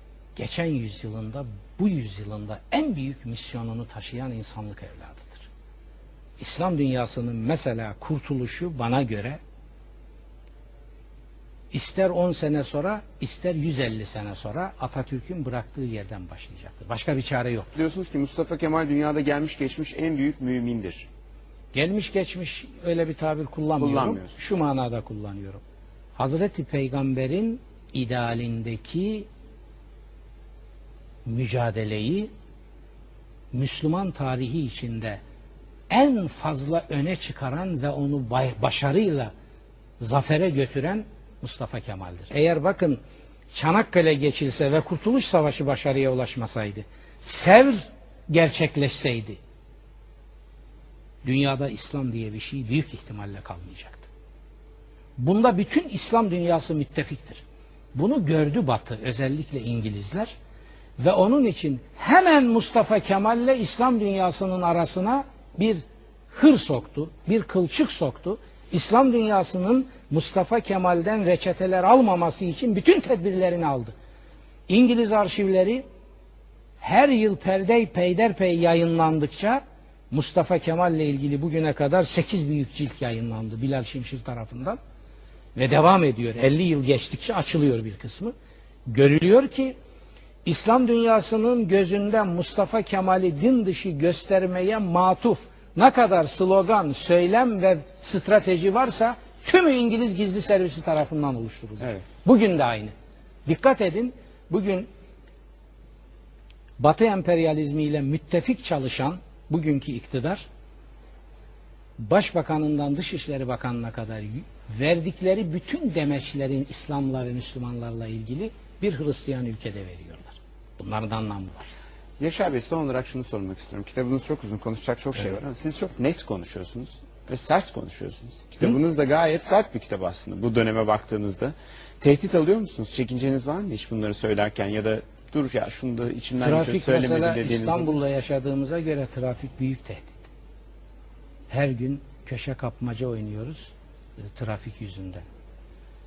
geçen yüzyılında bu yüzyılında en büyük misyonunu taşıyan insanlık evladıdır. İslam dünyasının mesela kurtuluşu bana göre ister 10 sene sonra ister 150 sene sonra Atatürk'ün bıraktığı yerden başlayacaktır. Başka bir çare yok. Diyorsunuz ki Mustafa Kemal dünyada gelmiş geçmiş en büyük mümindir. Gelmiş geçmiş öyle bir tabir kullanmıyorum. Şu manada kullanıyorum. Hazreti Peygamber'in idealindeki mücadeleyi Müslüman tarihi içinde en fazla öne çıkaran ve onu başarıyla zafere götüren Mustafa Kemal'dir. Eğer bakın Çanakkale geçilse ve Kurtuluş Savaşı başarıya ulaşmasaydı, Sevr gerçekleşseydi, dünyada İslam diye bir şey büyük ihtimalle kalmayacaktı. Bunda bütün İslam dünyası müttefiktir. Bunu gördü Batı, özellikle İngilizler ve onun için hemen Mustafa Kemal'le İslam dünyasının arasına bir hır soktu, bir kılçık soktu. İslam dünyasının Mustafa Kemal'den reçeteler almaması için bütün tedbirlerini aldı. İngiliz arşivleri her yıl perdey peyderpey yayınlandıkça Mustafa Kemal ile ilgili bugüne kadar 8 büyük cilt yayınlandı Bilal Şimşir tarafından ve devam ediyor. 50 yıl geçtikçe açılıyor bir kısmı. Görülüyor ki İslam dünyasının gözünden Mustafa Kemal'i din dışı göstermeye matuf ne kadar slogan, söylem ve strateji varsa tümü İngiliz gizli servisi tarafından oluşturuldu. Evet. Bugün de aynı. Dikkat edin bugün Batı emperyalizmiyle müttefik çalışan bugünkü iktidar Başbakanından Dışişleri Bakanı'na kadar verdikleri bütün demeçlerin İslam'la ve Müslümanlarla ilgili bir Hristiyan ülkede veriyorlar. Bunların da anlamı var. Yaşar Bey son olarak şunu sormak istiyorum. Kitabınız çok uzun, konuşacak çok şey var ama siz çok net konuşuyorsunuz ve sert konuşuyorsunuz. Kitabınız da gayet sert bir kitap aslında bu döneme baktığınızda. Tehdit alıyor musunuz? Çekinceniz var mı hiç bunları söylerken ya da dur ya şunu da içimden geçiyor Trafik söylemedi mesela dediğiniz İstanbul'da yaşadığımıza göre trafik büyük tehdit. Her gün köşe kapmaca oynuyoruz e, trafik yüzünden.